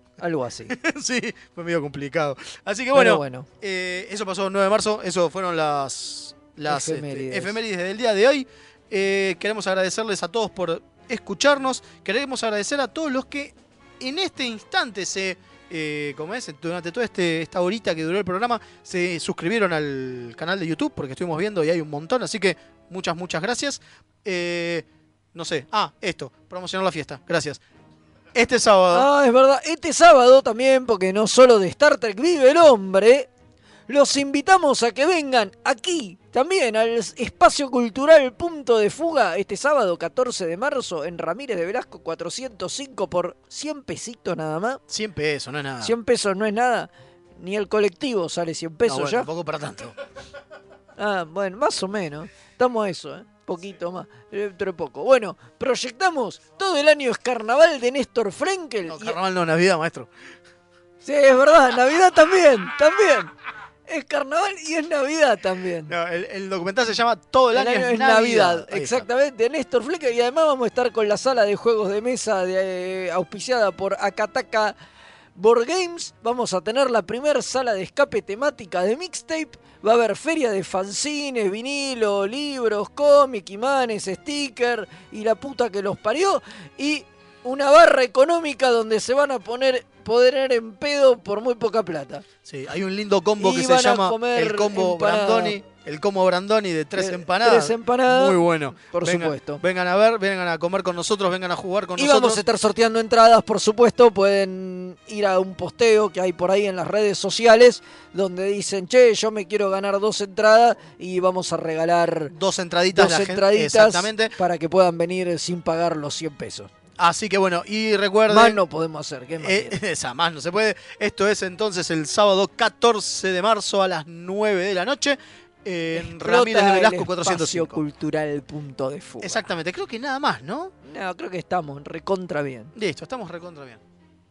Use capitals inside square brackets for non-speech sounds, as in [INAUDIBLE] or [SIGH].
[LAUGHS] Algo así. sí, fue medio complicado. Así que Pero bueno, bueno. eh, eso pasó el 9 de marzo. Eso fueron las, las este, efemérides. Efemérides. del día de hoy. Eh, queremos agradecerles a todos por escucharnos. Queremos agradecer a todos los que en este instante se. Eh, ¿cómo es? Durante toda este, esta horita que duró el programa, se suscribieron al canal de YouTube porque estuvimos viendo y hay un montón. Así que muchas, muchas gracias. Eh, no sé. Ah, esto. Promocionar la fiesta. Gracias. Este sábado. Ah, es verdad. Este sábado también, porque no solo de Star Trek vive el hombre, los invitamos a que vengan aquí también al espacio cultural Punto de Fuga este sábado 14 de marzo en Ramírez de Velasco 405 por 100 pesitos nada más. 100 pesos, no es nada. 100 pesos no es nada. Ni el colectivo sale 100 Ah. No, pesos bueno, ya. Tampoco para tanto. Ah, bueno, más o menos. Estamos a eso, ¿eh? Poquito más, dentro de poco. Bueno, proyectamos todo el año es carnaval de Néstor Frenkel. y- Carnaval no, Navidad, maestro. Sí, es verdad, Navidad también, también. Es carnaval y es Navidad también. No, el, el documental se llama Todo el, año, es Navidad. Ahí está. Exactamente, Néstor Flecker. Y además vamos a estar con la sala de juegos de mesa de, eh, auspiciada por Akataka Board Games. Vamos a tener la primera sala de escape temática de mixtape. Va a haber feria de fanzines, vinilo, libros, cómic, imanes, sticker y la puta que los parió. Y una barra económica donde se van a poner poder en pedo por muy poca plata. Sí, hay un lindo combo Y que se van a llama comer el combo empanada. Brandoni. El combo Brandoni de tres Eh, empanadas. tres empanadas, Muy bueno. por Vengan- supuesto. Vengan a ver, vengan a comer con nosotros, vengan a jugar con Y nosotros. vamos a estar sorteando entradas, por supuesto. Pueden ir a un posteo que hay por ahí en las redes sociales donde dicen, che, yo me quiero ganar dos entradas y vamos a regalar dos entraditas. dos la gente- entraditas exactamente. para que puedan venir sin pagar los 100 pesos. Así que bueno, y recuerden. Más no podemos hacer, ¿qué más Eh, [LAUGHS] esa más no se puede. Esto es entonces el sábado 14 de marzo a las 9 de la noche en Explota Ramírez de el Velasco espacio 405. cultural punto de fuga. Exactamente, creo que nada más, ¿no? No, creo que estamos recontra bien. Listo, estamos recontra bien.